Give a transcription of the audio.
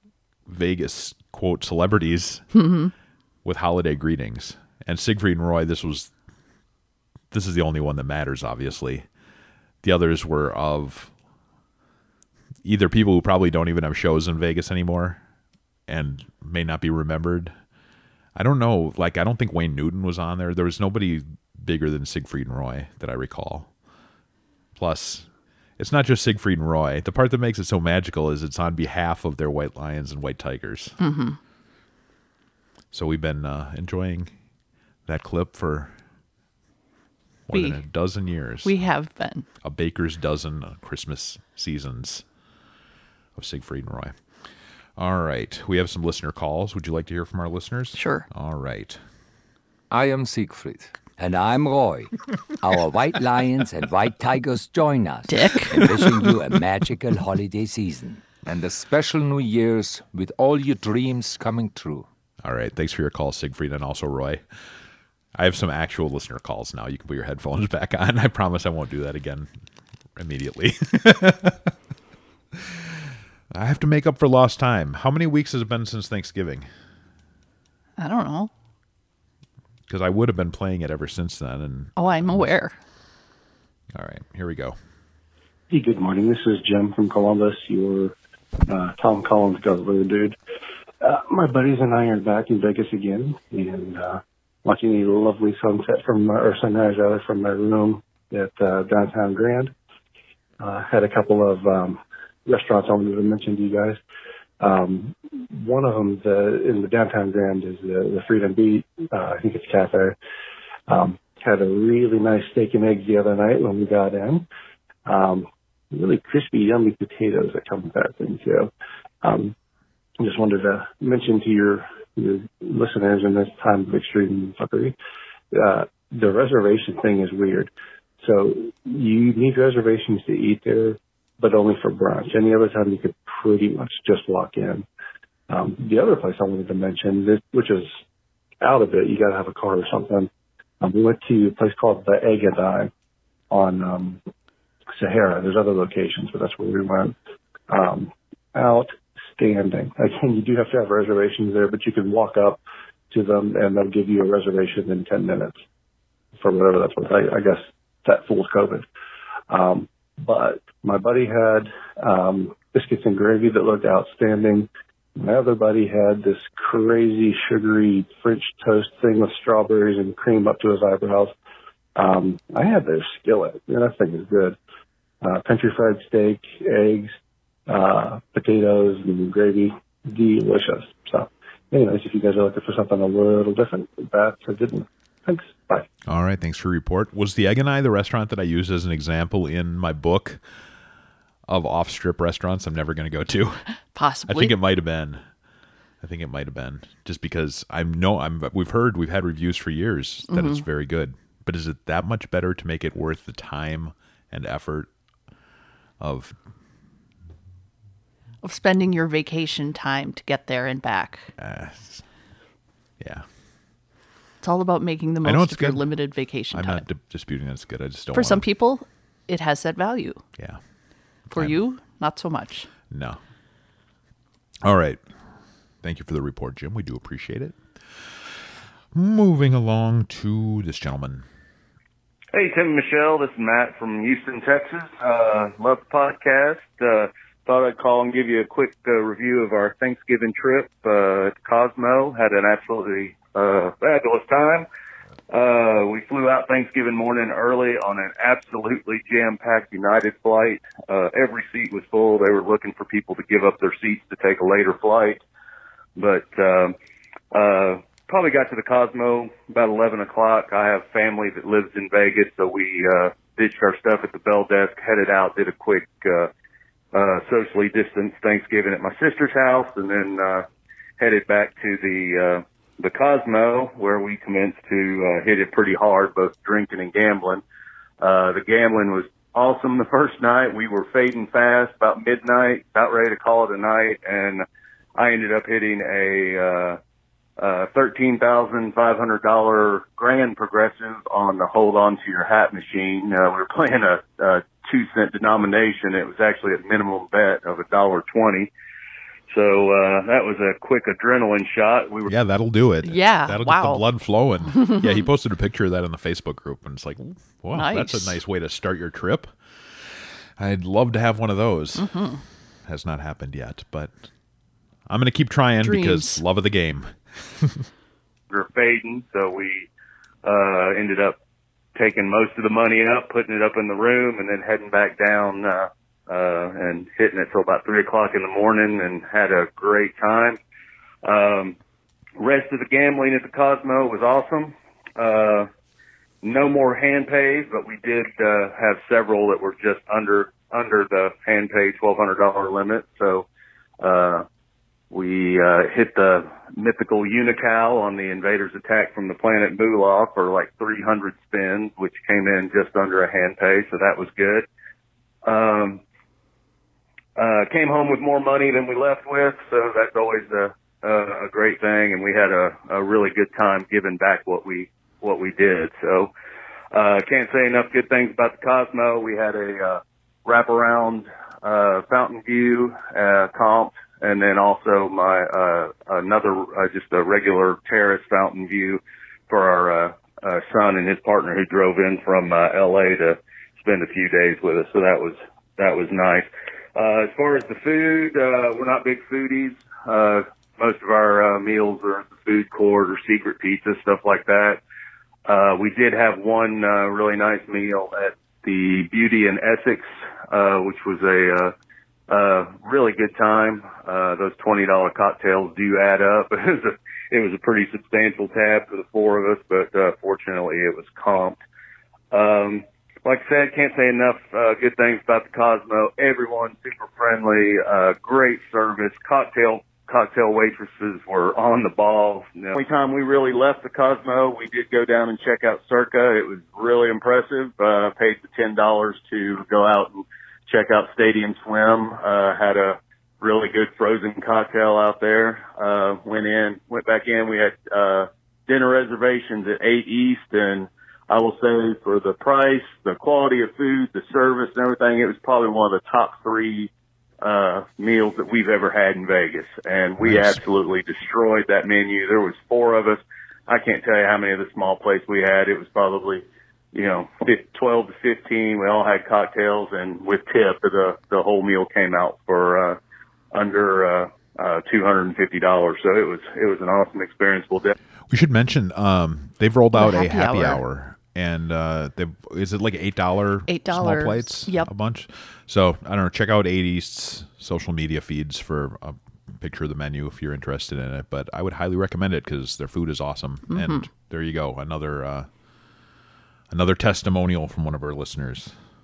Vegas quote celebrities with holiday greetings, and Siegfried and Roy. This was. This is the only one that matters, obviously. The others were of either people who probably don't even have shows in Vegas anymore and may not be remembered. I don't know. Like, I don't think Wayne Newton was on there. There was nobody bigger than Siegfried and Roy that I recall. Plus, it's not just Siegfried and Roy. The part that makes it so magical is it's on behalf of their White Lions and White Tigers. Mm-hmm. So we've been uh, enjoying that clip for more We- than a dozen years. We have been. a baker's dozen Christmas seasons of Siegfried and Roy. All right, we have some listener calls. Would you like to hear from our listeners? Sure. All right. I am Siegfried. And I'm Roy. Our white lions and white tigers join us Dick. in wishing you a magical holiday season. And a special New Year's with all your dreams coming true. All right. Thanks for your call, Siegfried, and also Roy. I have some actual listener calls now. You can put your headphones back on. I promise I won't do that again immediately. I have to make up for lost time. How many weeks has it been since Thanksgiving? I don't know. Because I would have been playing it ever since then. And Oh, I'm aware. all right, here we go. Hey, good morning. This is Jim from Columbus, your uh, Tom Collins guzzler dude. Uh, my buddies and I are back in Vegas again and uh, watching a lovely sunset from, my, or sunrise rather, from my room at uh, downtown Grand. Uh, had a couple of um, restaurants I wanted to mention to you guys. Um, one of them the, in the downtown Grand is the, the Freedom Beat. Uh, I think it's cafe. Um, had a really nice steak and eggs the other night when we got in um, really crispy, yummy potatoes that come with that thing too. Um, just wanted to mention to your your listeners in this time of extreme fuckery, uh, the reservation thing is weird. So you need reservations to eat there, but only for brunch. Any other time you could pretty much just walk in. Um, the other place I wanted to mention, this, which is out of it, you got to have a car or something. Um, we went to a place called the Egg and I on um, Sahara. There's other locations, but that's where we went. Um, outstanding. Again, you do have to have reservations there, but you can walk up to them and they'll give you a reservation in 10 minutes for whatever that's worth. I, I guess that fools COVID. Um, but my buddy had um, biscuits and gravy that looked outstanding. My other buddy had this crazy sugary French toast thing with strawberries and cream up to his eyebrows. Um, I had their skillet. Man, that thing is good. Uh, country fried steak, eggs, uh, potatoes, and gravy. Delicious. So, anyways, if you guys are looking for something a little different, that's a good one. Thanks. Bye. All right, thanks for your report. Was the Egg and I the restaurant that I used as an example in my book of off strip restaurants I'm never going to go to? Possibly. I think it might have been. I think it might have been just because I'm no I'm we've heard we've had reviews for years that it's Mhm. very good. But is it that much better to make it worth the time and effort of of spending your vacation time to get there and back. uh, yeah. It's all about making the I know most it's of your limited vacation time. I'm time. not di- disputing that it's good. I just don't For want some people, it has that value. Yeah. For you, not so much. No. All right. Thank you for the report, Jim. We do appreciate it. Moving along to this gentleman. Hey, Tim and Michelle. This is Matt from Houston, Texas. Uh, love the podcast. Uh, thought I'd call and give you a quick uh, review of our Thanksgiving trip uh, at Cosmo. Had an absolutely uh, fabulous time. Uh, we flew out Thanksgiving morning early on an absolutely jam-packed United flight. Uh, every seat was full. They were looking for people to give up their seats to take a later flight. But, um, uh, probably got to the Cosmo about 11 o'clock. I have family that lives in Vegas, so we, uh, ditched our stuff at the bell desk, headed out, did a quick, uh, uh, socially distanced Thanksgiving at my sister's house, and then, uh, headed back to the, uh, the Cosmo, where we commenced to uh, hit it pretty hard, both drinking and gambling. Uh, the gambling was awesome the first night. We were fading fast about midnight, about ready to call it a night, and I ended up hitting a uh, uh, thirteen thousand five hundred dollar grand progressive on the hold on to your hat machine. Uh, we were playing a, a two cent denomination. It was actually a minimum bet of a dollar twenty. So uh, that was a quick adrenaline shot. We were Yeah, that'll do it. Yeah, that'll get wow. the blood flowing. yeah, he posted a picture of that in the Facebook group, and it's like, wow, that's a nice way to start your trip. I'd love to have one of those. Mhm. Has not happened yet, but I'm going to keep trying because love of the game. We're fading, so we uh, ended up taking most of the money up, putting it up in the room, and then heading back down uh, uh, and hitting it till about three o'clock in the morning, and had a great time. Um, rest of the gambling at the Cosmo was awesome. Uh, no more hand pays, but we did uh, have several that were just under under the hand pay twelve hundred dollar limit. So uh, we uh, hit the mythical Unical on the Invaders Attack from the planet Moolah for like 300 spins, which came in just under a hand pay, so that was good. Um, uh, came home with more money than we left with, so that's always a, a, a great thing, and we had a, a really good time giving back what we what we did. So uh, can't say enough good things about the Cosmo. We had a uh, wraparound uh, Fountain View uh, comp, and then also my uh, another uh, just a regular terrace Fountain View for our uh, uh, son and his partner who drove in from uh, L.A. to spend a few days with us. So that was that was nice. Uh, as far as the food, uh, we're not big foodies. Uh, most of our uh, meals are at the food court or secret pizza, stuff like that. Uh, we did have one uh, really nice meal at the Beauty and Essex, uh, which was a uh, uh, really good time. Uh, those twenty dollar cocktails do add up. it was a it was a pretty substantial tab for the four of us, but uh, fortunately it was comped. Um, like I said, can't say enough uh, good things about the Cosmo. Everyone super friendly, uh, great service. Cocktail cocktail waitresses were on the ball. The only time we really left the Cosmo, we did go down and check out Circa. It was really impressive. Uh, paid the ten dollars to go out and check out Stadium Swim. Uh, had a really good frozen cocktail out there. Uh, went in, went back in. We had uh, dinner reservations at eight East and. I will say for the price, the quality of food, the service and everything, it was probably one of the top three, uh, meals that we've ever had in Vegas. And we Nice. absolutely destroyed that menu. There was four of us. I can't tell you how many of the small plates we had. It was probably, you know, 12 to 15. We all had cocktails and with tip, the, the whole meal came out for, uh, under, uh, uh, $250. So it was, it was an awesome experience. We'll de- We should mention um, they've rolled out happy a happy hour. hour, and uh, they is it like eight dollar $8. small plates? Yep. a bunch. So I don't know. Check out Eight East's social media feeds for a picture of the menu if you're interested in it. But I would highly recommend it because their food is awesome. Mhm. And there you go, another uh, another testimonial from one of our listeners.